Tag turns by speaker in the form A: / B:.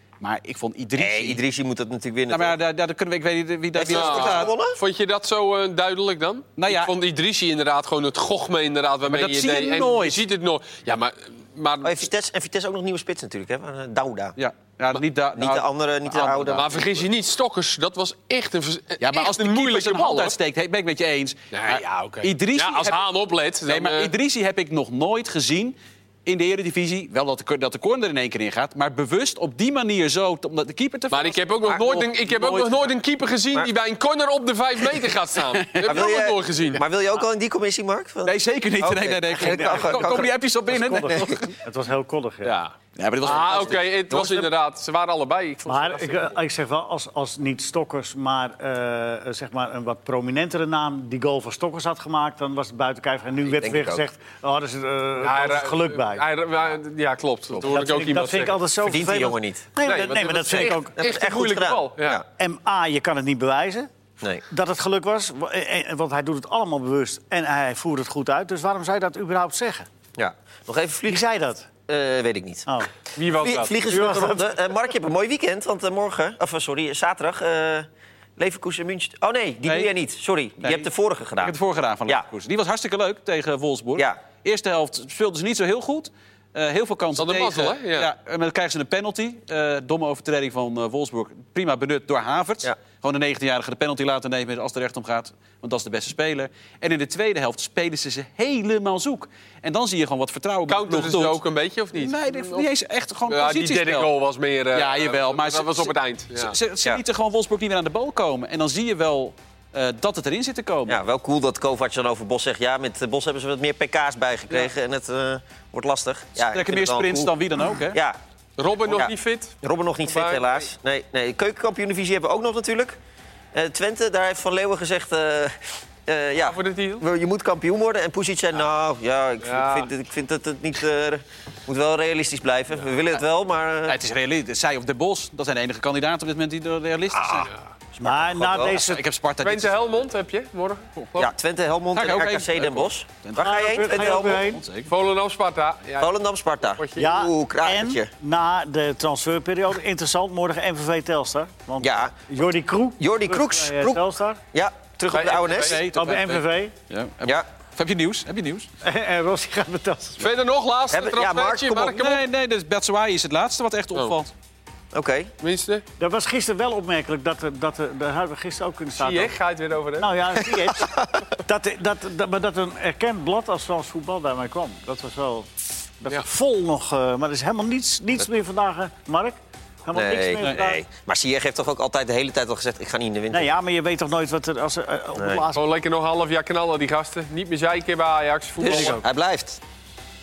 A: Maar ik vond Idrissi...
B: Nee, Idrissi moet dat natuurlijk winnen.
A: Nou, maar ja, daar, daar kunnen we, ik weet niet wie daar wie
B: toch?
A: dat
B: Is
A: voor
B: dat
A: gaat.
B: gewonnen?
C: Vond je dat zo eh, duidelijk dan?
A: Nou ja.
C: Ik vond Idrissi inderdaad gewoon het gochme inderdaad waarmee
A: Maar dat
C: je
A: zie je
C: deed. En
A: nooit.
C: ziet het nooit. Ja, maar... maar
B: Oh, en, Vitesse, en Vitesse ook nog nieuwe spits natuurlijk, hè? Eh, Dauda.
A: Ja, ja niet, nou, daar.
B: Niet de andere, niet de
A: andere.
B: oude.
C: maar vergis je niet, Stokkers, dat was echt een, vers-
A: Ja, maar als
C: echt
A: de
C: een
A: keeper
C: moeilijke
A: zijn
C: bal.
A: hand
C: hoor.
A: uitsteekt, he- ben ik met je eens.
C: Nee,
A: Maar
C: ja, oké.
A: Idrissi
C: Ja, als
A: heb-
C: Haan oplet.
A: Nee,
C: dan,
A: maar
C: eh,
A: Idrissi heb ik nog nooit gezien in de Eredivisie. Wel dat de, dat de corner er in één keer in gaat. Maar bewust op die manier zo, t- om de keeper te
C: Maar ik
A: verrassen.
C: heb ook nog
A: Maar
C: nooit een, ik heb ook nog nooit een keeper gezien
B: Maar-
C: die bij een corner op de 5 meter gaat staan. Dat heb ik ook nog nooit gezien.
B: maar wil je ook al in die commissie, Mark? Van-
A: Nee, zeker niet.
B: Oké.
A: Nee, nee, nee.
B: Kan- kan-
A: Kom-
B: kan-
A: Kom die appjes op binnen. Nee.
D: koddig. Het was heel koddig, ja.
C: ja.
A: Ja, maar dit was
C: Ah, oké,
A: fantastisch.
C: het was inderdaad. Ze waren allebei. Ik vond ze
D: Maar ik,
C: hartstikke goed.
D: eh, ik zeg wel, als, als niet Stokkers, maar, eh, eh, zeg maar een wat prominentere naam... die goal van Stokkers had gemaakt, dan was het buiten kijf. En nu werd
B: denk
D: weer
B: ik ook.
D: gezegd, oh, daar zit eh,
C: Hij
D: daar zit
C: ra-
D: geluk bij.
C: hij ra- hij- ja, klopt. Dat hoorde
D: dat
C: ik ook
D: vind ik, dat
C: eh, iemand
D: vind ik
C: zeggen.
D: altijd zo
B: Verdient die
D: vervelend.
B: jongen niet.
D: Nee,
C: Nee,
D: dat-
C: want
D: nee, maar
C: dit
D: dat
C: was
D: vind ik ook...
B: Dat is
C: Echt een
B: echt goed
C: moeilijke
B: gedaan.
C: bal. Ja.
B: Ja.
D: MA, je kan het niet bewijzen.
B: Nee.
D: dat het geluk was. wa- eh, eh, Want hij doet het allemaal bewust en hij voert het goed uit. Dus waarom zou je dat überhaupt zeggen?
B: Ja. Nog even
D: Wie
B: vliegen?
D: zei dat?
B: Eh, weet ik niet.
D: Oh.
C: Wie was
B: Vlie-
C: dat?
B: Vliegensvluchtronde. Eh, Mark, je hebt een mooi weekend, want eh, morgen... Of eh, sorry, zaterdag... eh Leverkusen München... Oh nee, die
A: Nee.
B: doe jij niet. Sorry, je
A: Nee.
B: hebt de vorige
A: Ik
B: gedaan.
A: heb het voorgedaan van
B: Ja.
A: Leverkusen. Die was hartstikke leuk tegen Wolfsburg.
B: Ja.
A: Eerste helft speelden ze niet zo heel goed. Eh, heel veel kansen
C: Dat een
A: tegen.
C: mazzel, hè? Ja.
A: en dan krijgen ze een penalty. Eh, domme overtreding van eh, Wolfsburg. Prima benut door Havertz.
B: Ja.
A: Gewoon de 19-jarige de penalty laten nemen als het er recht om gaat. Want dat is de beste speler. En in de tweede helft spelen ze ze helemaal zoek. En dan zie je gewoon wat vertrouwen bij de
C: Counter is
A: ploeg doet.
C: ook een beetje, of niet?
A: Nee, dit- niet eens echt gewoon
C: Ja, die derde
A: positiespel.
C: goal was meer... eh,
A: Ja, jawel. Maar
C: dat
A: ze-
C: was op het
A: ze-
C: eind.
A: Ze,
C: Ja.
A: ze, ze
B: Ja.
A: lieten gewoon Wolfsburg niet meer aan de bal komen. En dan zie je wel eh, dat het erin zit te komen.
B: Ja, wel cool dat Kovac dan over Bos zegt... ja, met eh, Bos hebben ze wat meer pk's bijgekregen en het eh, wordt lastig. Ja, ik
A: Trekken
B: vind
A: meer
B: het wel
A: sprints
B: cool.
A: dan wie dan ook, hè?
B: Ja,
C: Robin nog
B: Ja.
C: niet fit.
B: Robben nog niet fit,
C: Maar-
B: helaas. Nee, nee. Keukenkampioen-divisie hebben we ook nog natuurlijk. Eh, Twente, daar heeft Van Leeuwen gezegd... eh, eh, ja,
C: Voor de titel.
B: je moet kampioen worden. En Pusic zei, nou, ja, ik,
C: Ja.
B: Vind, ik vind dat het niet... eh, moet wel realistisch blijven. We willen het wel, maar...
A: Ja,
B: eh,
A: het is realistisch. Zij of De Bos, dat zijn de enige kandidaten op dit moment die er realistisch zijn.
D: Maar na
B: wel.
D: deze...
A: Ik heb Sparta
C: Twente
A: dit
C: Helmond heb je morgen.
B: ja, Twente, Helmond
A: Ga ik
B: en
A: ook
B: RKC
A: heen.
B: Den Bosch. Waar ga je heen,
D: Ga
B: Twente,
D: je ook weer
B: Helmond?
D: heen?
A: Onzeker.
C: Volendam, Sparta. Ja,
B: Volendam, Sparta.
D: Ja,
B: Oeh,
D: en
B: krakertje.
D: na de transferperiode, interessant, morgen MVV Telstar. Want
B: Ja.
D: Jordi Kroe
B: Jordi Kroeks,
D: bij, eh,
B: Kroek.
D: Telstar.
B: Ja, terug op de
C: Bij
B: oude nest.
A: Nee,
D: Op
A: tot
D: de
A: vijf.
D: MVV.
A: Ja. Heb,
B: Ja.
A: heb je nieuws? Heb je nieuws?
D: en Rossi Eh, gaat met dat.
C: Verder nog, laatste
B: Hebben- ja,
C: transfertje.
B: Mark, kom op.
C: Mark, kom op.
A: Nee, nee, dus Batshuayi is het laatste wat echt opvalt.
B: Oké.
C: Tenminste,
D: Dat was gisteren wel opmerkelijk. Dat, er- dat, er- daar hadden we gisteren ook kunnen staan.
C: Ziyech ga je het weer over hebben.
D: Nou ja, zie je het. dat, dat, dat, maar dat een erkend blad als Frans Voetbal daarmee kwam. Dat was wel dat
C: Ja.
D: vol nog. eh, maar er is helemaal niets, niets meer vandaag, hè, Mark. Helemaal niks
B: Nee,
D: meer
B: nee,
D: vandaag.
B: Maar Sier heeft toch ook altijd de hele tijd al gezegd... ik ga niet in de winter.
D: Nou ja, maar je weet toch nooit wat er als er, eh, op het
B: Nee.
D: laatste...
C: Gewoon lekker nog een half jaar knallen, die gasten. Niet meer zeiken bij Ajax. Voetbal.
B: Dus hij blijft.